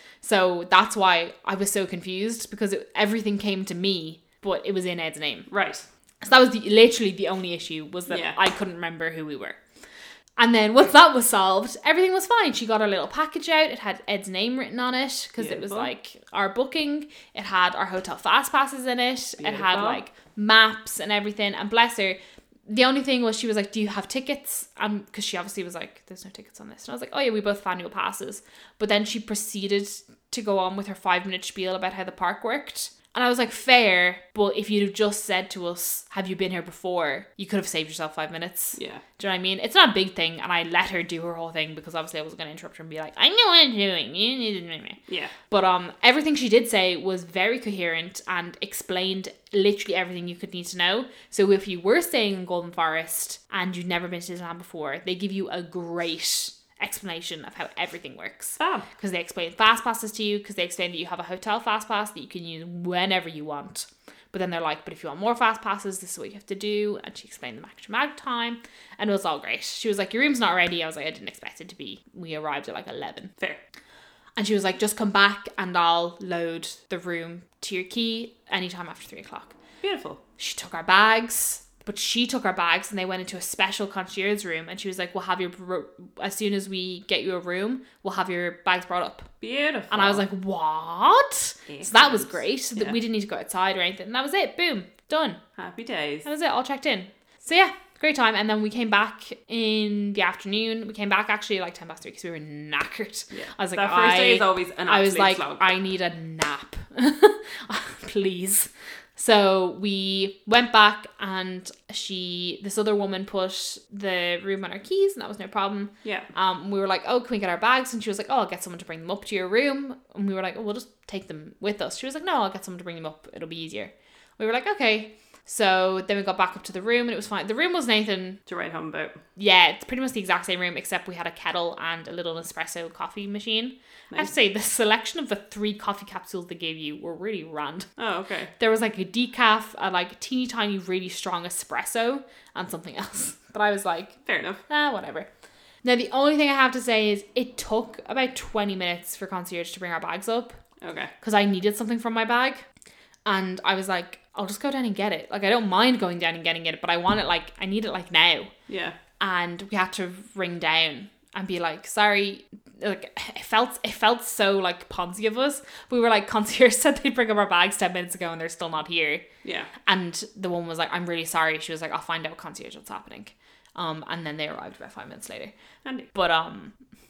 So that's why I was so confused because it, everything came to me, but it was in Ed's name. Right. So that was the, literally the only issue was that Yeah. I couldn't remember who we were. And then once that was solved, everything was fine. She got her little package out. It had Ed's name written on it because it was Beautiful. like our booking. It had our hotel fast passes in it. It had Beautiful. like maps and everything. And bless her, the only thing was she was like, "Do you have tickets?" Um, because she obviously was like, "There's no tickets on this," and I was like, "Oh yeah, we both have annual passes." But then she proceeded to go on with her five minute spiel about how the park worked, and I was like, "Fair, but if you'd have just said to us, have you been here before?' You could have saved yourself five minutes." Yeah. Do you know what I mean? It's not a big thing, and I let her do her whole thing because obviously I was going to interrupt her and be like, "I know what I'm doing." You need to Yeah. but um, everything she did say was very coherent and explained literally everything you could need to know. So if you were staying in Golden Forest and you'd never been to Disneyland before, they give you a great explanation of how everything works. Fab. Because they explain fast passes to you, because they explain that you have a hotel fast pass that you can use whenever you want. But then they're like, but if you want more fast passes, this is what you have to do. And she explained the maximum amount of time, and it was all great. She was like, your room's not ready. I was like, I didn't expect it to be. We arrived at like 11. Fair. And she was like, just come back and I'll load the room to your key anytime after three o'clock. Beautiful. She took our bags, but she took our bags and they went into a special concierge room. And she was like, we'll have your, bro- as soon as we get you a room, we'll have your bags brought up. Beautiful. And I was like, what? So that was great. So that Yeah. We didn't need to go outside or anything. And that was it. Boom. Done. happy days. That was it, all checked in. So yeah, great time. And then we came back in the afternoon. We came back actually like 10 past three because we were knackered. Yeah. I was like, that first I, day is always an I was absolute like, slog. I need a nap. Please. So we went back and she, this other woman put the room on her keys and that was no problem. Yeah. Um, we were like, oh, can we get our bags? And she was like, oh, I'll get someone to bring them up to your room. And we were like, oh, we'll just take them with us. She was like, no, I'll get someone to bring them up. It'll be easier. We were like, okay. So then we got back up to the room and it was fine. The room was Nathan. To write home about. Yeah, it's pretty much the exact same room except we had a kettle and a little espresso coffee machine. I have to say, the selection of the three coffee capsules they gave you were really random. Oh, okay. There was like a decaf, a like teeny tiny, really strong espresso, and something else. But I was like, Fair enough. ah, whatever. Now, the only thing I have to say is it took about 20 minutes for concierge to bring our bags up Okay. because I needed something from my bag. And I was like, I'll just go down and get it. Like, I don't mind going down and getting it, but I want it like, I need it like now. Yeah. And we had to ring down and be like, sorry. Like it felt, it felt so like Ponzi of us. We were like, concierge said they'd bring up our bags ten minutes ago, and they're still not here. Yeah. And the woman was like, I'm really sorry. She was like, I'll find out concierge what's happening. Um, and then they arrived about five minutes later. Handy. But um,